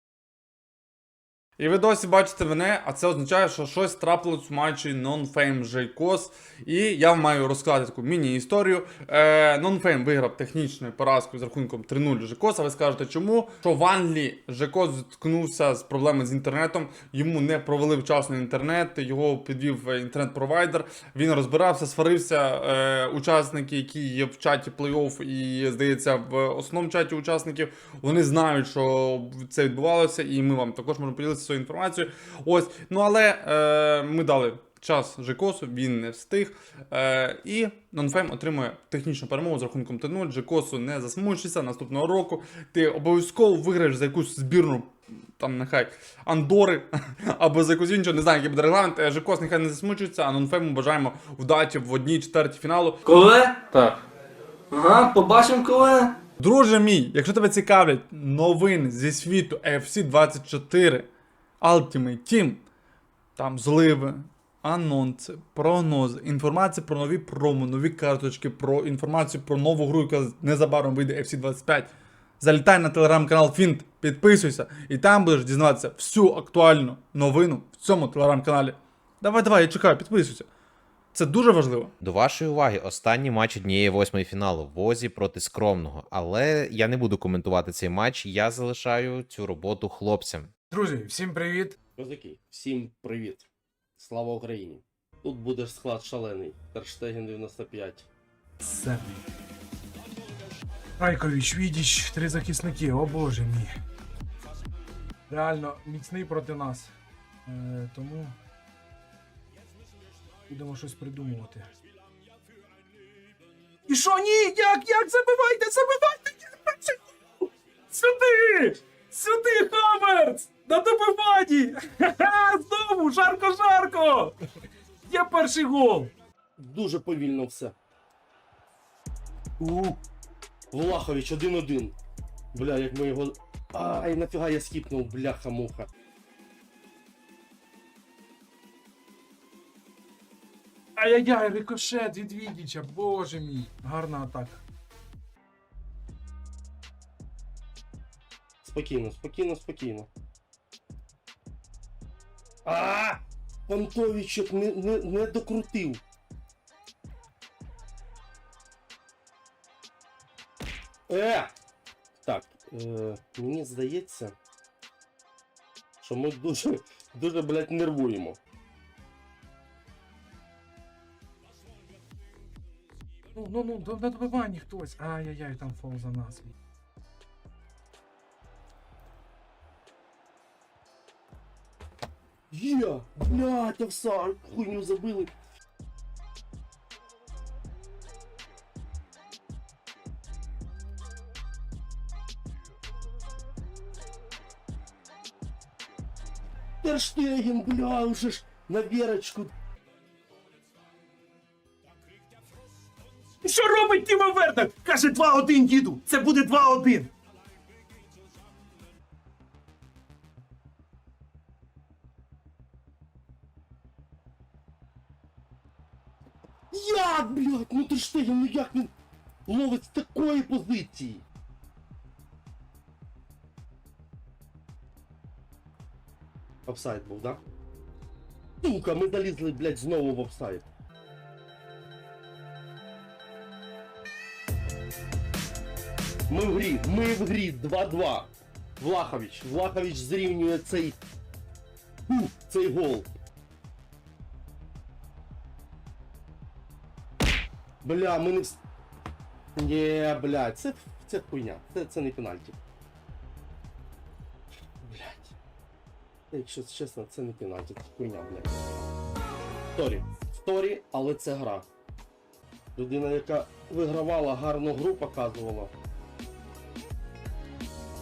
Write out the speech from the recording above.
І ви досі бачите мене, а це означає, що щось трапилось у матчі Non-Fame Жейкос. І я маю розказати таку міні-історію. Е, Non-Fame виграв технічною поразкою з рахунком 3-0 Жекос. А ви скажете, чому? Що в Англії Жекос зіткнувся з проблемами з інтернетом, йому не провели вчасно інтернет, його підвів інтернет-провайдер. Він розбирався, сварився. Е, учасники, які є в чаті плей-офф і, здається, в основному чаті учасників, вони знають, що це відбувалося, і ми вам також можемо поділитися своєю інформацією. Ось, ну але е, ми дали час Жекосу, він не встиг. Е, і Нонфейм отримує технічну перемогу з рахунком 3-0. Жекосу не засмучуйся наступного року. Ти обов'язково виграєш за якусь збірну. Там нехай Андори або за якусь іншу, не знаю, який буде регламент. Жекос нехай не засмучується, а Нонфейму бажаємо вдачі в одній четвертій фіналу. Коли? Так. Ага, побачимо коли. Друже мій, якщо тебе цікавлять новини зі світу AFC 24 Ultimate Team, там зливи, анонси, прогнози, інформація про нові промо, нові карточки, про інформацію про нову гру, яка незабаром вийде FC 25. Залітай на телеграм-канал Фінт, підписуйся, і там будеш дізнаватися всю актуальну новину в цьому телеграм-каналі. Давай, давай, я чекаю, підписуйся. Це дуже важливо. До вашої уваги, останній матч однієї восьмої фіналу Возі проти скромного. Але я не буду коментувати цей матч. Я залишаю цю роботу хлопцям. Друзі, всім привіт! Козаки, всім привіт. Слава Україні. Тут буде склад шалений. Терштеген 95. Сербій. Райкович, Відіч, три захисники, о боже мій. Реально міцний проти нас. Е, тому будемо щось придумувати. І що ні? Як? Як? Забивайте, забивайте! Сюди! Сюди, Хаверц! На добиванні! Знову! Жарко-жарко! Є перший гол! Дуже повільно все. У, Влахович 1-1. Бля, як ми його. Ай, нафіга я скіпнув, бляха-муха. Ай-яй-яй, рикошет від Відіча, боже мій. Гарна атака. Спокійно, спокійно, спокійно. А! Пантовичок не, не, не докрутив. Е! Так, е, мені здається, що ми дуже, дуже, блядь, нервуємо. Ну, ну, ну, на добиванні хтось. Ай-яй-яй, там фол за нас. Є! Блядь, овса, хуйню забили. Терштеген, бля, уже ж на Верочку. Що робить Тіма Вернер? Каже 2-1, діду. Це буде 2-1. як він ловить з такої позиції? Офсайд був, так? Да? Сука, ми залізли, блядь, знову в офсайд. Ми в грі, ми в грі 2-2. Влахович. Влахович зрівнює цей. Фу, цей гол. Бля, ми не вс... Бля, це, це хуйня. Це, це не пенальті. Блять. Якщо чесно, це не пенальті, це хуйня, блядь. Сторі. Сторі, але це гра. Людина, яка вигравала гарну гру, показувала.